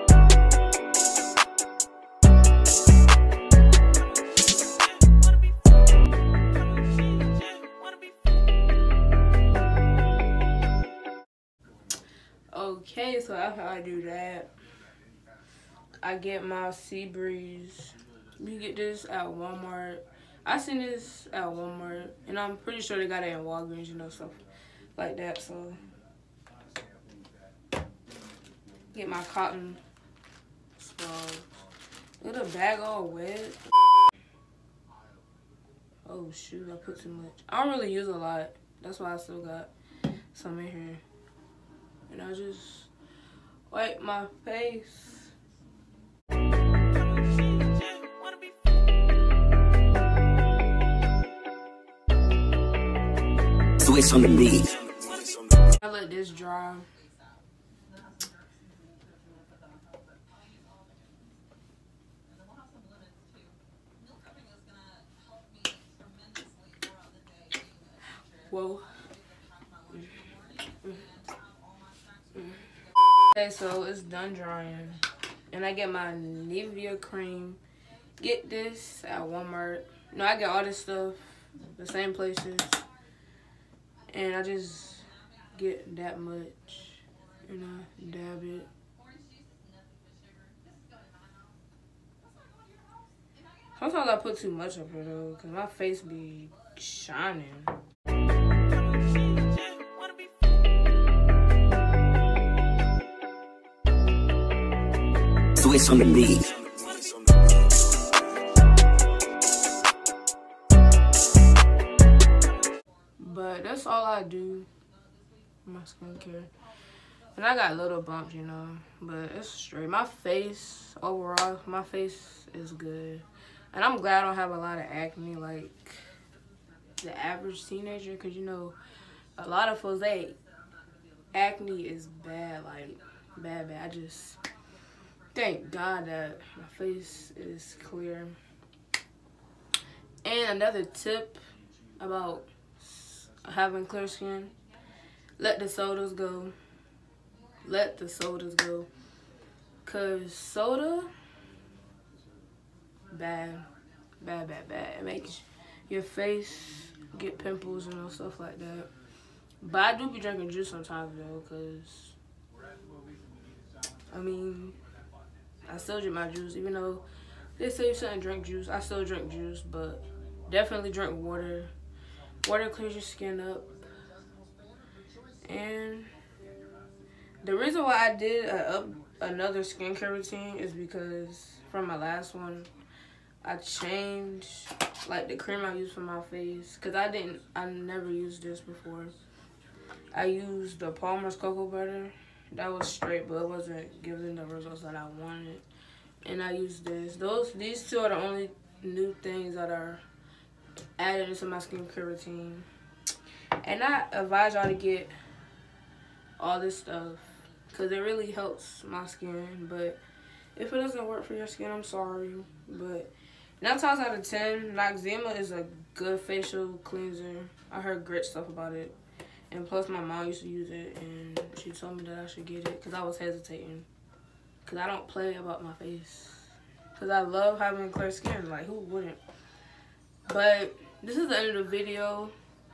Okay, so after I do that, I get my Sea Breeze. You get this at Walmart. I seen this at Walmart, and I'm pretty sure they got it in Walgreens, you know, stuff like that. So get my cotton swabs. Bag all wet. Oh shoot, I put too much. I don't really use a lot. That's why I still got some in here. And I just wipe my face. Swiss on the beat. I let this dry. Whoa. Okay, so it's done drying. And I get my Nivea cream. Get this at Walmart. No, I get all this stuff, the same places. And I just get that much. And I dab it. Sometimes I put too much up here though, because my face be shining. On the beat. But that's all I do. My skincare. And I got little bumps, you know. But it's straight. My face, overall, my face is good. And I'm glad I don't have a lot of acne like the average teenager. Because, you know, a lot of folks, they, acne is bad. Like, bad, bad. I just thank God that my face is clear. And another tip about having clear skin, let the sodas go. Let the sodas go. Cause soda, bad, bad, bad, bad. It makes your face get pimples and all stuff like that. But I do be drinking juice sometimes though, cause I mean, I still drink my juice, even though they say you shouldn't drink juice. I still drink juice, but definitely drink water. Water clears your skin up. And the reason why I did a, another skincare routine is because from my last one, I changed like the cream I use for my face because I didn't, I never used this before. I used the Palmer's Cocoa Butter. That was straight, but it wasn't giving the results that I wanted. And I used this. Those, these two are the only new things that are added into my skincare routine. And I advise y'all to get all this stuff because it really helps my skin. But if it doesn't work for your skin, I'm sorry. But nine times out of ten, Noxzema is a good facial cleanser. I heard great stuff about it. And plus, my mom used to use it, and she told me that I should get it because I was hesitating. Because I don't play about my face. Because I love having clear skin. Like, who wouldn't? But this is the end of the video.